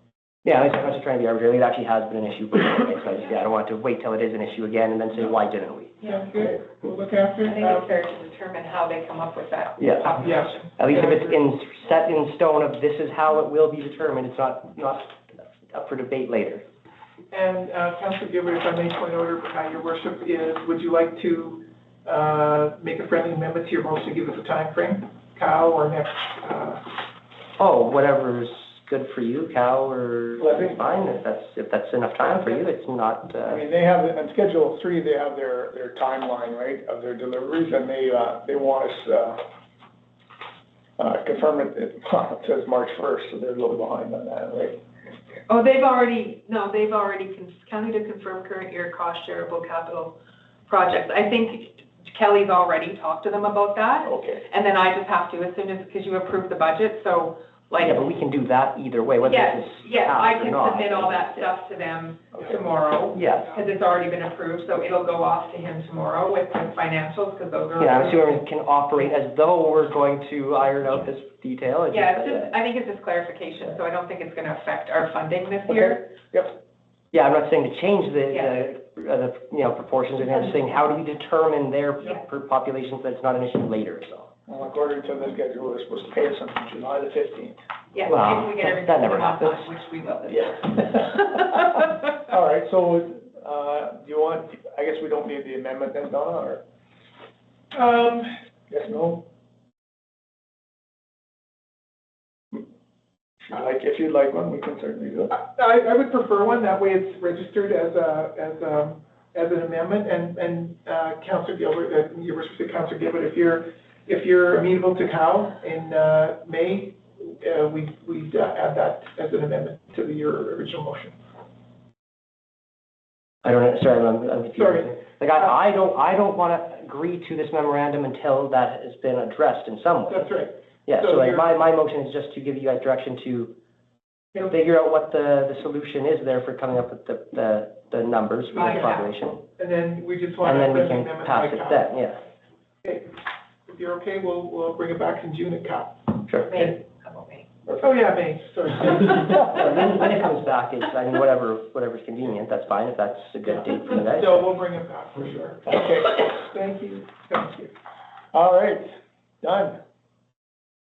Yeah, I was I was just trying to be arbitrary, it actually has been an issue before, so I just, yeah, I don't want to wait till it is an issue again and then say, why didn't we? Sounds good, we'll look after I it. think Um, it's fair to determine how they come up with that Yeah. population. At least if it's in, set in stone of this is how it will be determined, it's not, not up for debate later. And, uh, Councilor Gilbert, if I may point order, uh, your worship is, would you like to, uh, make a friendly amendment to your motion, give us a time frame, Cal or next, uh, Oh, whatever's good for you, Cal, or Well, I think- fine, if that's, if that's enough time for you, it's not, I uh, mean, they have, on schedule three, they have their, their timeline, right, of their deliveries, and they, uh, they want us, uh, uh, confirm it, it says March first, so they're a little behind on that, right? Oh, they've already, no, they've already, con- county to confirm current year cost shareable capital projects. I think Kelly's already talked to them about that. Okay. And then I just have to, as soon as, because you approved the budget, so like, yeah, but we can do that either way, whether yes, this is yes, passed or I can not. submit all that stuff to them Okay. tomorrow, Yeah, because it's already been approved, so it'll go off to him tomorrow with the financials, because those are. yeah, I'm assuming we can operate as though we're going to iron out this detail. it's Yeah, just- it's just, I think it's just clarification, so I don't think it's going to affect our funding this year. Yeah, I'm not saying to change the, Yeah. the, uh, the, you know, proportions, and I'm saying, how do we determine their Yeah. per populations that it's not an issue later, so. Well, according to the schedule, they're supposed to pay us on July the fifteenth. Yeah, Well, if that- we get everything that never on time, happens. which we will this year. Yeah. All right, so, uh, do you want, I guess we don't need the amendment then, Donna, or, um, yes, no? If you'd Like, if you'd like one, we can certainly do it. I, I would prefer one, that way it's registered as a, as a, as an amendment, and, and, uh, Counselor Gilbert, uh, your respect, Counselor Gilbert, if you're, if you're amenable to Cal in, uh, May, uh, we, we'd uh, add that as an amendment to the- your original motion. I don't, know. sorry, I'm, I'm confused. Sorry. Like, I, I don't, I don't wanna agree to this memorandum until that has been addressed in some way. That's right. Yeah, so so like, you're- my, my motion is just to give you guys direction to Yeah. figure out what the, the solution is there for coming up with the, the, the numbers for Right, the yeah. population. And then we just want And to then we amend the amendment by can pass it Cal. then, yeah, If you're okay, we'll, we'll bring it back in June at Cal. sure. May, how about May? Oh, yeah, May, sorry. Well, When, when it comes back, it's, I mean, whatever, whatever's convenient, that's fine, if that's a good date for you guys. So we'll bring it back for sure. Okay, Thank you, thank you. all right, done.